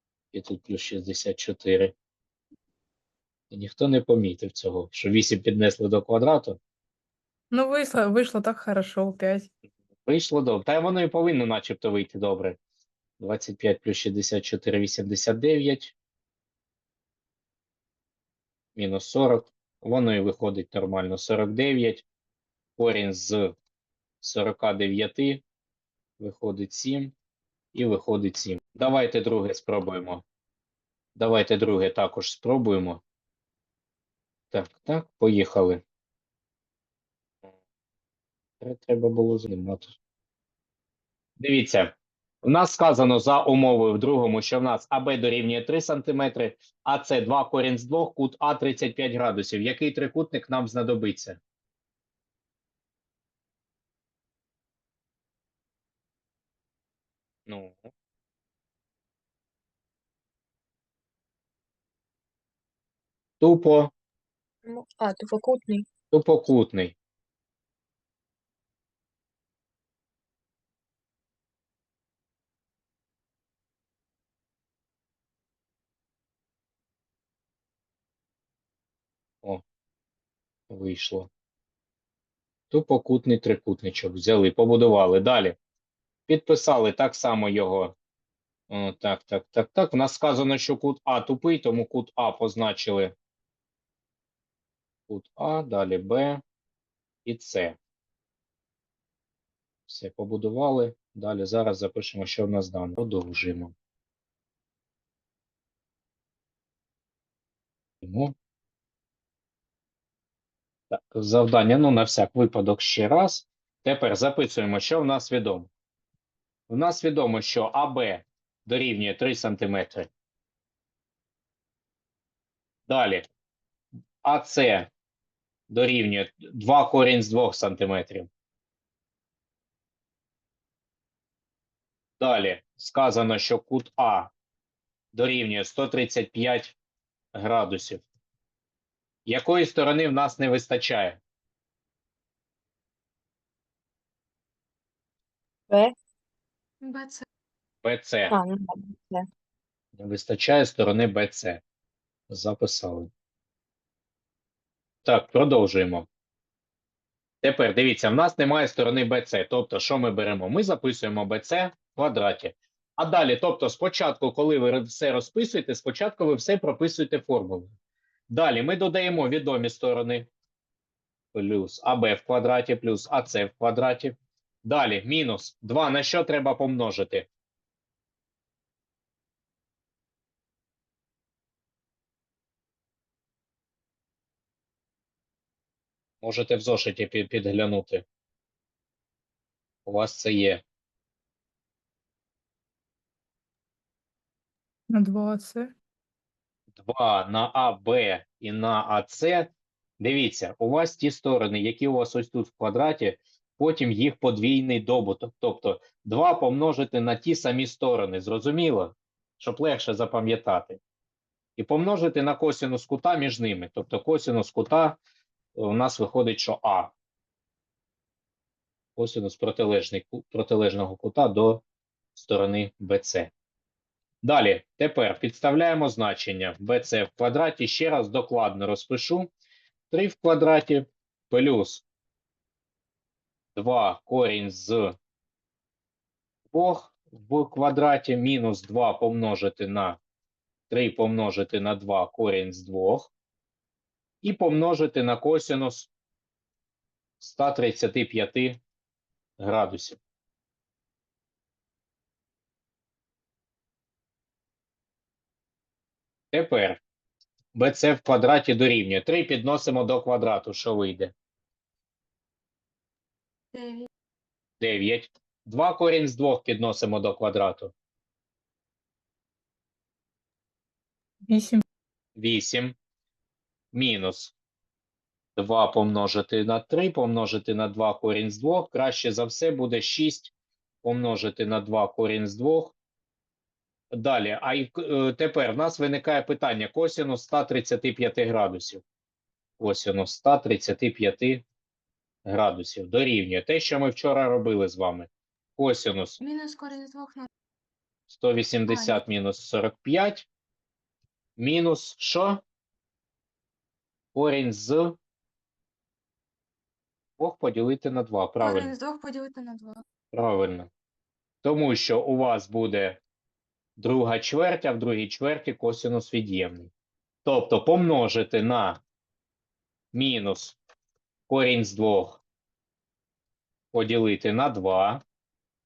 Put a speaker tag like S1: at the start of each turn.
S1: І тут плюс 64. І ніхто не помітив цього, що 8 піднесли до квадрату.
S2: Ну, вийшло, вийшло так хорошо, 5.
S1: Вийшло добре. Та воно і повинно начебто вийти добре. 25 плюс 64 – 89. Мінус 40. Воно і виходить нормально. 49. Корінь з 49. Виходить 7. І виходить 7. Давайте друге спробуємо. Давайте друге також спробуємо. Так, так, поїхали. Треба було знімати. Дивіться, в нас сказано за умовою в другому, що в нас АБ дорівнює 3 см, АС 2 корінь з 2, кут А 35 градусів. Який трикутник нам знадобиться? Ну. Тупо,
S3: Ну, А, тупокутний.
S1: тупокутний. О, вийшло. Тупокутний трикутничок. Взяли, побудували. Далі. Підписали так само його. О, так, так, так, так. У нас сказано, що кут А тупий, тому кут А позначили. Кут А, далі Б і С. Все, побудували. Далі зараз запишемо, що в нас дано. Продовжуємо. Так, завдання, ну, на всяк випадок ще раз. Тепер записуємо, що в нас відомо. В нас відомо, що АБ дорівнює 3 см. Далі. АС дорівнює 2 корінь з 2 см. Далі сказано, що кут А дорівнює 135 градусів. Якої сторони в нас не вистачає?
S3: Б.
S4: БЦ.
S1: БЦ.
S3: Ну.
S1: Не вистачає сторони БЦ. Записали. Так, продовжуємо. Тепер дивіться, в нас немає сторони BC. Тобто, що ми беремо? Ми записуємо BC в квадраті. А далі, тобто, спочатку, коли ви все розписуєте, спочатку ви все прописуєте формулою. Далі ми додаємо відомі сторони. Плюс АБ в квадраті, плюс АС в квадраті. Далі мінус 2 на що треба помножити? Можете в зошиті підглянути. У вас це є.
S2: На 2 це.
S1: 2 на АБ і на АС. Дивіться, у вас ті сторони, які у вас ось тут в квадраті, потім їх подвійний добуток. Тобто 2 помножити на ті самі сторони. Зрозуміло? Щоб легше запам'ятати. І помножити на косинус кута між ними. Тобто косинус кута у нас виходить, що А. косинус протилежного кута до сторони BC. Далі, тепер підставляємо значення BC в квадраті. Ще раз докладно розпишу. 3 в квадраті плюс 2 корінь з 2 в квадраті мінус 2 помножити на 3 помножити на 2 корінь з 2 і помножити на косинус 135 градусів. Тепер BC в квадраті дорівнює. 3 підносимо до квадрату. Що вийде?
S4: 9.
S1: 9. 2 корінь з 2 підносимо до квадрату.
S2: Вісім.
S1: 8. Мінус 2 помножити на 3, помножити на 2 корінь з 2. Краще за все буде 6 помножити на 2 корінь з 2. Далі, а е, тепер в нас виникає питання косинус 135 градусів. Косинус 135 градусів дорівнює те, що ми вчора робили з вами. Косинус
S4: Мінус корінь з 2 на
S1: 180 мінус 45. Мінус що? Корінь з 2 поділити на 2. Правильно.
S4: корінь з 2 поділити на 2.
S1: Правильно. Тому що у вас буде друга чверть, а в другій чверті косинус від'ємний. Тобто помножити на мінус корінь з 2 поділити на 2